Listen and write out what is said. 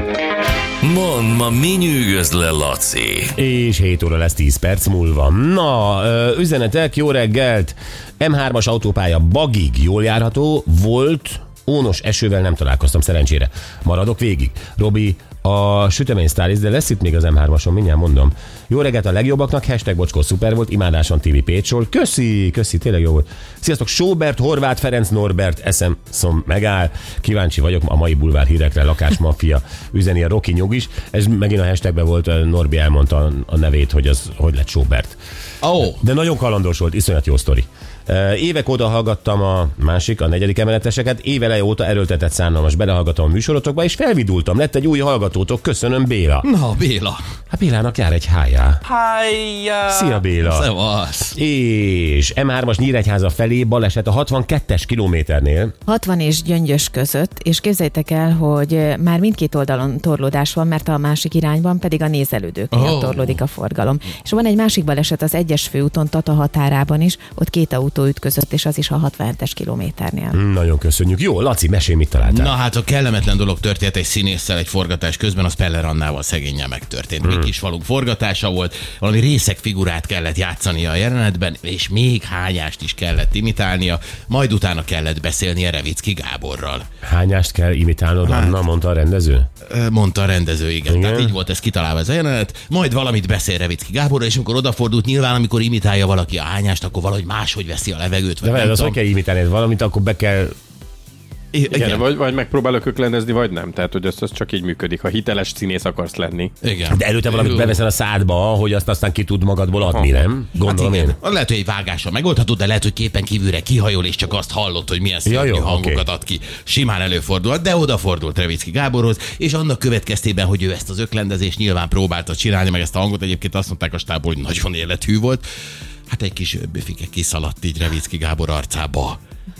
Mond, ma mi nyűgöz le, Laci? És 7 óra lesz 10 perc múlva. Na, ö, üzenetek, jó reggelt! M3-as autópálya Bagig jól járható, volt, ónos esővel nem találkoztam, szerencsére. Maradok végig. Robi, a sütemény sztáliz, de lesz itt még az M3-ason, mindjárt mondom. Jó reggelt a legjobbaknak, hashtag bocskó szuper volt, imádáson TV Pécsol. Köszi, köszi, tényleg jó volt. Sziasztok, Sóbert, Horváth, Ferenc, Norbert, eszem, szom, megáll. Kíváncsi vagyok a mai bulvár hírekre, lakás, mafia, üzeni a Roki nyug is. Ez megint a hashtagben volt, eh, Norbi elmondta a nevét, hogy az hogy lett Sóbert. Ó, oh, De nagyon kalandos volt, iszonyat jó sztori. Ö, Évek óta hallgattam a másik, a negyedik emeleteseket, éveleje óta erőltetett szánalmas belehallgatom a műsorotokba, és felvidultam, lett egy új hallgatótok, köszönöm Béla. na Béla. Hát Bélának jár egy hájá. Hájjá. Szia Béla! Szevasz. És M3-as Nyíregyháza felé baleset a 62-es kilométernél. 60 és gyöngyös között, és képzeljétek el, hogy már mindkét oldalon torlódás van, mert a másik irányban pedig a nézelődők miatt Oh. Ó. torlódik a forgalom. És van egy másik baleset az egyes főúton Tata határában is, ott két autó ütközött, és az is a 67-es kilométernél. Hm, Nagyon köszönjük. Jó, Laci, mesél, mit Na találtál? hát a kellemetlen dolog történt egy színésszel egy forgatás közben, az Peller Annával szegényen Hm. megtörtént. Hmm. kis falunk forgatása volt, valami részek figurát kellett játszania a jelenetben, és még hányást is kellett imitálnia, majd utána kellett beszélnie Revicki Gáborral. Hányást kell imitálnod, Hát. Anna, mondta a rendező? Ö, mondta a rendező, igen. Igen. igen. Tehát így volt ez kitalálva ez a jelenet. Majd valamit beszél Revicki Gáborra, és amikor odafordult, nyilván amikor imitálja valaki a hányást, akkor valahogy máshogy veszi a levegőt. De Vagy vele, nem az hogy tudom. kell imitálni valamit, akkor be kell... I- Igen, igen. vagy, vagy megpróbálok öklenezni, vagy nem. Tehát, hogy ez, ez csak így működik, ha hiteles színész akarsz lenni. igen. De előtte valamit Jó. beveszel a szádba, hogy azt aztán ki tud magadból adni, nem? Gondolom hát én. igen. Lehet, hogy egy vágással megoldható, de lehet, hogy képen kívülre kihajol, és csak azt hallott, hogy milyen szörnyű jó, hangokat oké. ad ki. Simán előfordulhat, de odafordult Revicki Gáborhoz, és annak következtében, hogy ő ezt az öklendezést nyilván próbálta csinálni, meg ezt a hangot egyébként azt mondták a stából, hogy nagyon életű volt. Hát egy kis büfike kiszaladt így Revicki Gábor arcába